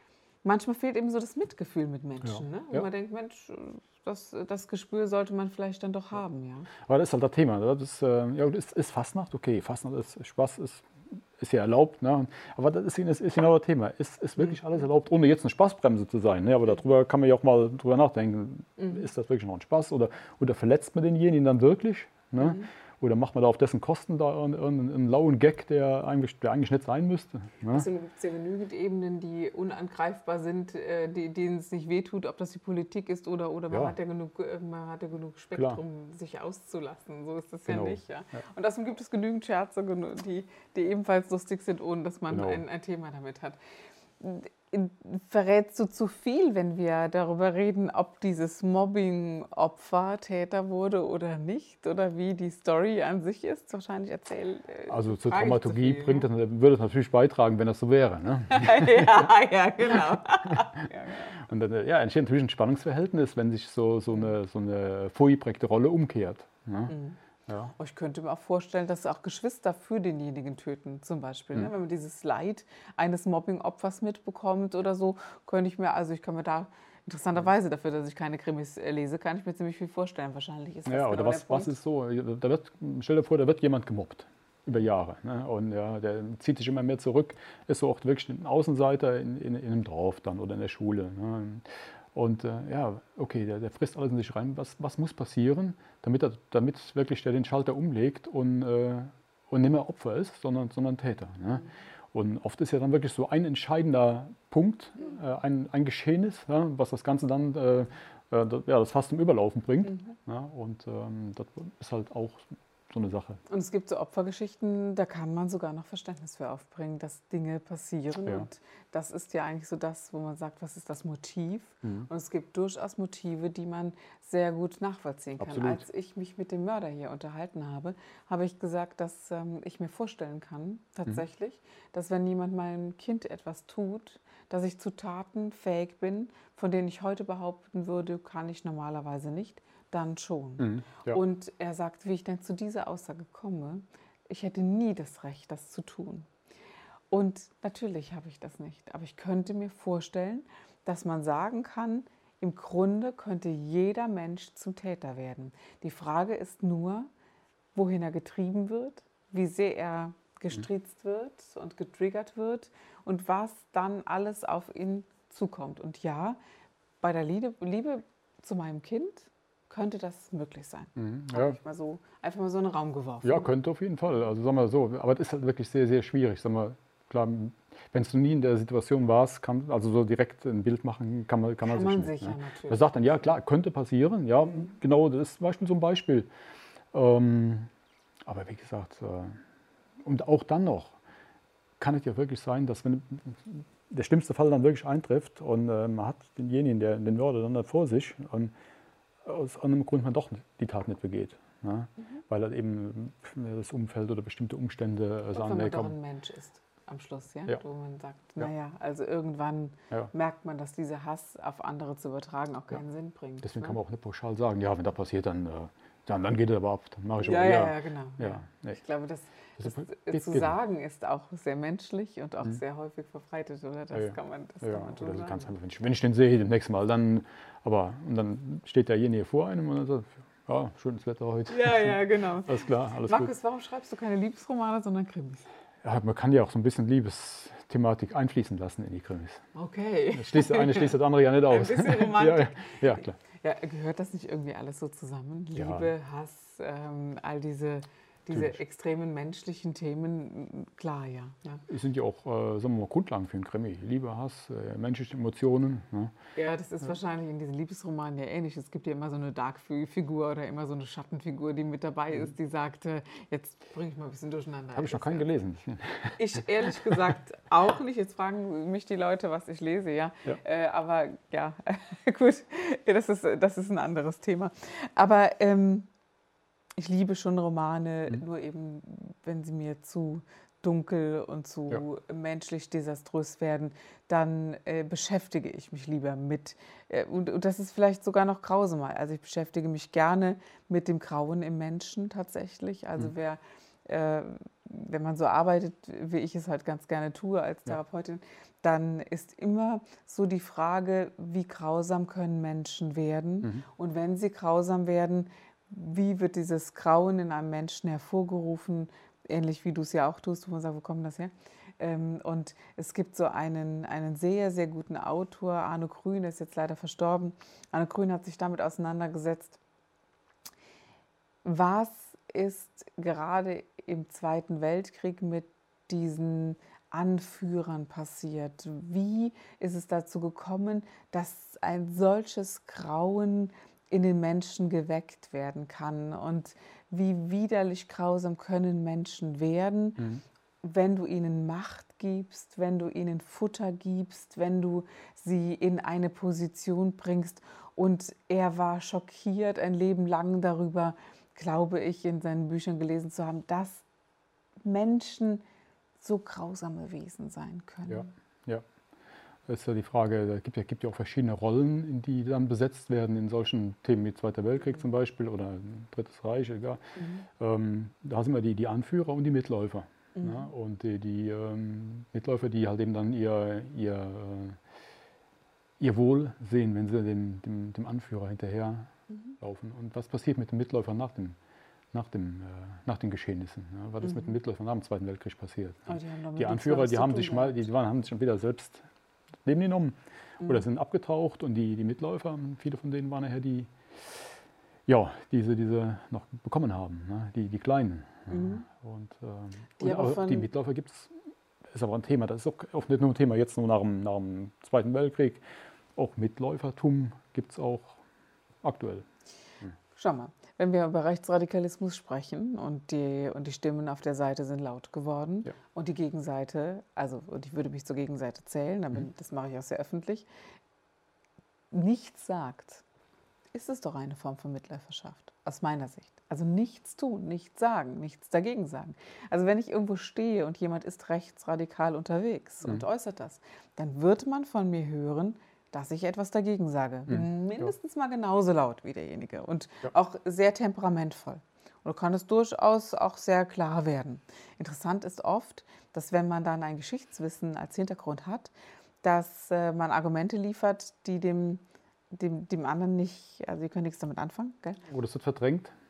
manchmal fehlt eben so das Mitgefühl mit Menschen. Ja. Ne? Wo Ja. man denkt, Mensch, das, das Gespür sollte man vielleicht dann doch haben. Ja? Aber das ist halt das Thema. ne? Das ist, äh, ja, ist, ist Fastnacht, okay. Fastnacht ist Spaß, ist, ist ja erlaubt. Ne? Aber das ist, ist, ist genau das Thema. Ist, ist wirklich alles erlaubt, ohne jetzt eine Spaßbremse zu sein. Ne? Aber darüber kann man ja auch mal drüber nachdenken. Ist das wirklich noch ein Spaß oder, oder verletzt man denjenigen dann wirklich? Ne? Oder macht man da auf dessen Kosten da irgendeinen einen lauen Gag, der eigentlich, der eigentlich nicht sein müsste? Ne? Deswegen gibt es ja genügend Ebenen, die unangreifbar sind, äh, die, denen es nicht wehtut, ob das die Politik ist oder, oder man, Ja. hat ja genug, äh, man hat ja genug Spektrum, sich auszulassen. So ist das Genau. ja nicht. Ja? Ja. Und außerdem gibt es genügend Scherze, die, die ebenfalls lustig sind, ohne dass man Genau. ein, ein Thema damit hat. Verrätst du zu viel, wenn wir darüber reden, ob dieses Mobbing-Opfer Täter wurde oder nicht? Oder wie die Story an sich ist? Wahrscheinlich erzähl. äh, Also zur zu Dramaturgie viel, bringt das, würde es natürlich beitragen, wenn das so wäre. Ne? ja, ja, genau. ja, genau. Und dann äh, ja, entsteht natürlich ein Spannungsverhältnis, wenn sich so, so eine, so eine vorgeprägte Rolle umkehrt. Ne? Mhm. Ja. Oh, Ich könnte mir auch vorstellen, dass auch Geschwister für denjenigen töten, zum Beispiel. Ne? Wenn man dieses Leid eines Mobbing-Opfers mitbekommt oder so, könnte ich mir, also ich kann mir da interessanterweise dafür, dass ich keine Krimis äh, lese, kann ich mir ziemlich viel vorstellen. Wahrscheinlich ist das Ja, genau oder was, was ist so? Da wird, stell dir vor, da wird jemand gemobbt über Jahre. Ne? Und ja, der zieht sich immer mehr zurück, ist so auch wirklich ein Außenseiter in, in, in einem Dorf dann oder in der Schule. Ne? Und äh, ja, okay, der, der frisst alles in sich rein. Was, was muss passieren, damit, er, damit wirklich der den Schalter umlegt und, äh, und nicht mehr Opfer ist, sondern, sondern Täter. Ne? Und oft ist ja dann wirklich so ein entscheidender Punkt, äh, ein, ein Geschehnis, ja, was das Ganze dann äh, äh, das, ja, das fast zum Überlaufen bringt. Ja, und ähm, das ist halt auch so eine Sache. Und es gibt so Opfergeschichten, da kann man sogar noch Verständnis für aufbringen, dass Dinge passieren. Ja. Und das ist ja eigentlich so das, wo man sagt, was ist das Motiv? Mhm. Und es gibt durchaus Motive, die man sehr gut nachvollziehen kann. Absolut. Als ich mich mit dem Mörder hier unterhalten habe, habe ich gesagt, dass ähm, ich mir vorstellen kann, tatsächlich, dass wenn jemand meinem Kind etwas tut, dass ich zu Taten fähig bin, von denen ich heute behaupten würde, kann ich normalerweise nicht, dann schon. Mhm, ja. Und er sagt, wie ich denn zu dieser Aussage komme, ich hätte nie das Recht, das zu tun. Und natürlich habe ich das nicht, aber ich könnte mir vorstellen, dass man sagen kann, im Grunde könnte jeder Mensch zum Täter werden. Die Frage ist nur, wohin er getrieben wird, wie sehr er gestriezt wird und getriggert wird und was dann alles auf ihn zukommt. Und ja, bei der Liebe, Liebe zu meinem Kind könnte das möglich sein. Mhm, ja. mal so, einfach mal so in den Raum geworfen. Ja, könnte auf jeden Fall. Also sagen wir so, aber das ist halt wirklich sehr, sehr schwierig. Sag mal, klar, wenn du nie in der Situation warst, kann, also so direkt ein Bild machen, kann man, kann, kann man sich, man nicht, ja, natürlich. Man sagt dann, ja klar, könnte passieren. Ja, mhm. genau, das ist zum Beispiel so ein Beispiel. Ähm, aber wie gesagt, äh, und auch dann noch kann es ja wirklich sein, dass wenn der schlimmste Fall dann wirklich eintrifft und äh, man hat denjenigen, der den Mörder dann vor sich und aus einem Grund man doch die Tat nicht begeht. Ne? Mhm. Weil er eben das Umfeld oder bestimmte Umstände äh, sagen, nee, komm. ein Mensch ist am Schluss, ja? ja. Wo man sagt, ja. naja, also irgendwann ja. merkt man, dass dieser Hass auf andere zu übertragen auch keinen Sinn bringt. Deswegen ne? kann man auch nicht pauschal sagen, ja, wenn das passiert, dann, äh, dann, dann geht es aber ab, dann mache ich ja, aber. Ja, ja, genau. Ja. Ich glaube, das, das, das zu sagen ist auch sehr menschlich und auch mhm. sehr häufig verbreitet, oder? Das kann man, das kann man sagen. Ganz einfach, wenn, ich, wenn ich den sehe, das nächste Mal, dann, aber, und dann steht derjenige vor einem und dann sagt, ja, schönes Wetter heute. Ja, ja, genau. alles klar, alles Markus, gut. warum schreibst du keine Liebesromane, sondern Krimis? Ja, man kann ja auch so ein bisschen Liebesthematik einfließen lassen in die Krimis. Okay. Das schließt, eine schließt das andere ja nicht aus. Ein bisschen Romantik. ja, ja, klar. Ja, gehört das nicht irgendwie alles so zusammen? Liebe, Hass, ähm, all diese diese Natürlich. extremen menschlichen Themen, klar, ja. ja. Es sind ja auch, äh, sagen wir mal, Grundlagen für einen Krimi. Liebe, Hass, äh, menschliche Emotionen. Ne? Ja, das ist ja. wahrscheinlich in diesen Liebesromanen ja ähnlich. Es gibt ja immer so eine Dark-Figur oder immer so eine Schattenfigur, die mit dabei ist, die sagt, äh, jetzt bringe ich mal ein bisschen durcheinander. Habe ich noch keinen gelesen. Ich ehrlich gesagt auch nicht. Jetzt fragen mich die Leute, was ich lese, ja. ja. Äh, aber ja, gut, das ist, das ist ein anderes Thema. Aber ähm, ich liebe schon Romane, mhm. nur eben, wenn sie mir zu dunkel und zu ja. menschlich desaströs werden, dann äh, beschäftige ich mich lieber mit. Äh, und, und, das ist vielleicht sogar noch grausamer. Also ich beschäftige mich gerne mit dem Grauen im Menschen tatsächlich. Also mhm. wer, äh, wenn man so arbeitet, wie ich es halt ganz gerne tue als Therapeutin, ja. dann ist immer so die Frage, wie grausam können Menschen werden? Mhm. Und wenn sie grausam werden, wie wird dieses Grauen in einem Menschen hervorgerufen, ähnlich wie du es ja auch tust, wo man sagt, wo kommt das her? Ähm, und es gibt so einen, einen sehr, sehr guten Autor, Arno Grün, der ist jetzt leider verstorben. Arno Grün hat sich damit auseinandergesetzt, was ist gerade im Zweiten Weltkrieg mit diesen Anführern passiert? Wie ist es dazu gekommen, dass ein solches Grauen in den Menschen geweckt werden kann und wie widerlich grausam können Menschen werden, mhm. wenn du ihnen Macht gibst, wenn du ihnen Futter gibst, wenn du sie in eine Position bringst. Und er war schockiert ein Leben lang darüber, glaube ich, in seinen Büchern gelesen zu haben, dass Menschen so grausame Wesen sein können. Ja, ja. Ist ja die Frage, da gibt ja, gibt ja auch verschiedene Rollen, die dann besetzt werden in solchen Themen wie Zweiter Weltkrieg zum Beispiel oder Drittes Reich, egal. Mhm. Ähm, da sind wir die, die Anführer und die Mitläufer. Mhm. Ja, und die, die ähm, Mitläufer, die halt eben dann ihr, ihr, äh, ihr Wohl sehen, wenn sie dem, dem, dem Anführer hinterher mhm. laufen. Und was passiert mit den Mitläufern nach dem, nach, dem, äh, nach den Geschehnissen. Ja, was ist mit den mhm. Mitläufern nach dem Zweiten Weltkrieg passiert? Ja. Die, die Anführer, die haben sich mal, die waren, haben sich schon wieder selbst Leben genommen mhm. oder sind abgetaucht und die, die Mitläufer, viele von denen waren nachher die, ja, diese, diese noch bekommen haben, ne? die, die Kleinen. Mhm. Und, ähm, die, und auch die Mitläufer gibt es, ist aber ein Thema, das ist auch oft nicht nur ein Thema jetzt nur nach dem, nach dem Zweiten Weltkrieg, auch Mitläufertum gibt es auch aktuell. Hm. Schau mal, wenn wir über Rechtsradikalismus sprechen und die, und die Stimmen auf der Seite sind laut geworden ja. und die Gegenseite, also und ich würde mich zur Gegenseite zählen, aber mhm. das mache ich auch sehr öffentlich, nichts sagt, ist es doch eine Form von Mitläuferschaft, aus meiner Sicht. Also nichts tun, nichts sagen, nichts dagegen sagen. Also wenn ich irgendwo stehe und jemand ist rechtsradikal unterwegs mhm. und äußert das, dann wird man von mir hören, dass ich etwas dagegen sage. Mhm. Mindestens ja. mal genauso laut wie derjenige und ja. auch sehr temperamentvoll. Oder kann es durchaus auch sehr klar werden. Interessant ist oft, dass wenn man dann ein Geschichtswissen als Hintergrund hat, dass äh, man Argumente liefert, die dem, dem, dem anderen nicht, also die können nichts damit anfangen. Gell? Oder es wird verdrängt.